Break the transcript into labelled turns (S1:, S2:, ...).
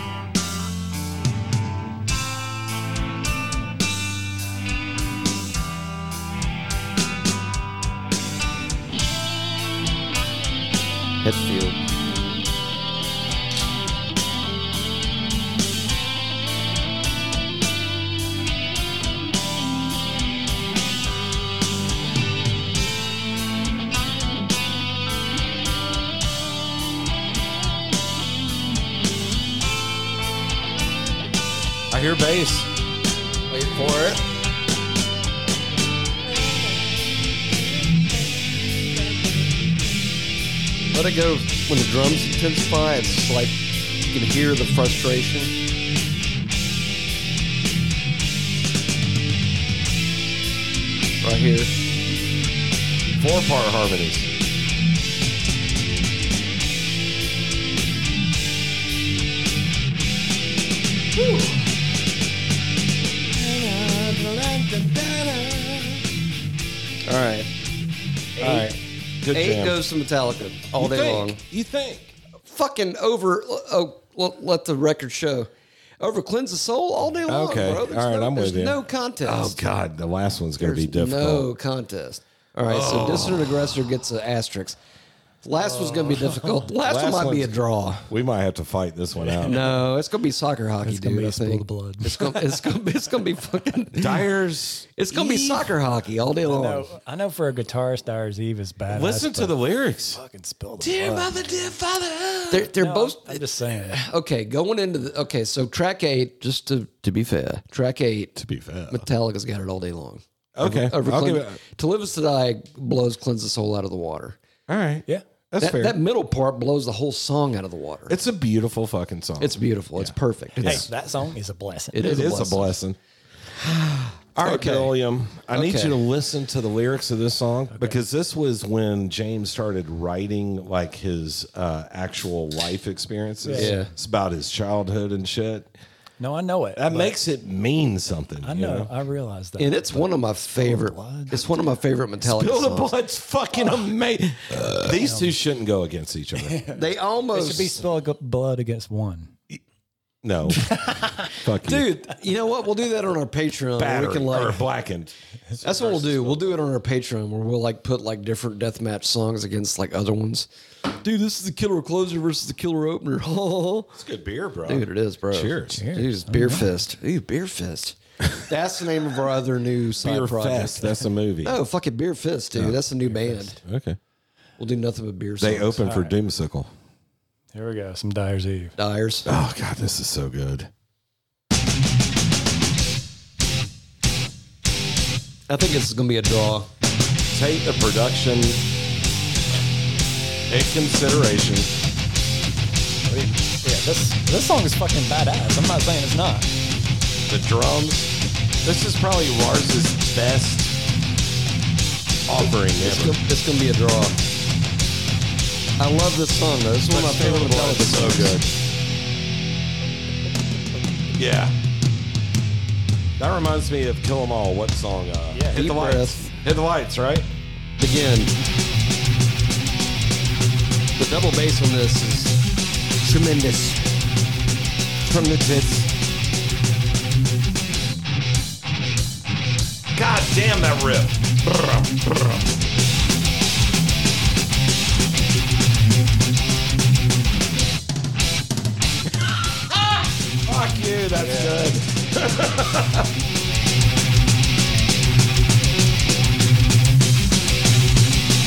S1: Hetfield.
S2: I hear bass.
S1: Wait for it. Let it go when the drums intensify. It's like you can hear the frustration. Right here. Four part harmonies. All right.
S3: All right.
S2: Good
S1: Eight
S2: jam.
S1: goes to Metallica all
S2: you
S1: day
S2: think,
S1: long.
S2: You think?
S1: Fucking over. Oh, well, let the record show. Over cleanse the soul all day long,
S2: Okay.
S1: bro. There's
S2: All right,
S1: no,
S2: I'm with
S1: there's
S2: you.
S1: no contest.
S2: Oh God, the last one's going to
S1: There's
S2: be
S1: No
S2: difficult.
S1: contest. All right,
S2: Oh.
S1: so dissident aggressor gets an asterisk. Last one's gonna be difficult.
S2: Oh.
S1: Last,
S2: Last
S1: one might be a
S2: one's-
S1: draw.
S2: We might have to fight this one out.
S1: No, it's gonna be soccer hockey,
S4: It's
S1: dude.
S4: gonna be
S1: I
S4: a spill
S1: think
S4: of blood.
S1: it's gonna it's gonna be, it's gonna be fucking.
S2: Dyer's.
S1: It's gonna be
S2: Eve.
S1: soccer hockey all day long.
S4: No, I know for a guitarist, Dyer's Eve is bad.
S2: Listen to the lyrics.
S4: fucking spill. The Dear blood.
S2: Mother, dear father.
S1: They're they're both
S4: I'm just saying.
S1: okay. Going into the okay, so track eight. Just to to be fair, track eight.
S2: To be fair.
S1: Metallica's got it all day long.
S2: Okay.
S1: Over
S2: I'll
S1: Clean-
S2: give it.
S1: to live is to die blows cleanse the soul out of the water.
S2: All right.
S4: Yeah.
S2: That's
S1: That,
S2: fair.
S1: that middle part blows the whole song out of the water.
S2: it's a beautiful fucking song.
S1: It's beautiful. It's perfect.
S4: Hey,
S1: It's,
S4: that song is a blessing.
S1: it
S2: It
S1: is,
S2: is a blessing. All right,
S1: Okay.
S2: William. I need
S1: Okay.
S2: you to listen to the lyrics of this song because this was when James started writing like his uh, actual life experiences.
S1: Yeah.
S2: It's about his childhood and shit.
S4: No, I know it.
S2: That
S4: but
S2: makes it mean something.
S4: I
S2: you
S4: know. I realize that.
S1: And it's one of my favorite.
S4: Blood.
S1: It's one of my favorite Metallica
S2: Bill the
S1: songs.
S2: Blood's fucking amazing. These two shouldn't go against each other.
S1: They
S4: it should be
S1: almost,
S4: spill of blood against one.
S2: No. Fuck you.
S1: dude. You know what? We'll do that on our Patreon. where
S2: Battered
S1: we can
S2: or
S1: like.
S2: blackened.
S1: That's what we'll do. We'll do it on our Patreon where we'll like put like different deathmatch songs against like other ones. Dude, this is the killer closer versus the killer opener.
S2: It's good beer, bro.
S1: Dude, it is, bro.
S2: Cheers.
S1: Dude, it's beer fist. Ooh, beer fist. That's the name of our other new side
S2: Beer
S1: project.
S2: Fest. That's a movie.
S1: Oh, fucking beer fist, dude. That's a new band.
S2: Okay.
S1: We'll do nothing but beer.
S2: They
S1: songs.
S2: open for Doomsicle.
S4: Here we go. Some Dyer's Eve.
S1: Dyers.
S2: Oh god, this is so good.
S1: I think this is gonna be a draw.
S2: Take the production in consideration.
S4: Yeah, this this song is fucking badass. I'm not saying it's not.
S2: The drums. This is probably Lars's best offering
S1: It's
S2: ever.
S1: gonna, it's gonna be a draw. I love this song though. This is one of my favorite Metallica
S2: so
S1: songs.
S2: good. Yeah. That reminds me of Kill 'Em All. What song? Uh, yeah, hit
S1: Deep
S2: the lights.
S1: Breath.
S2: Hit the lights, right?
S1: Again, the double bass on this is tremendous. From the tits.
S2: God damn that riff. Fuck you, that's good.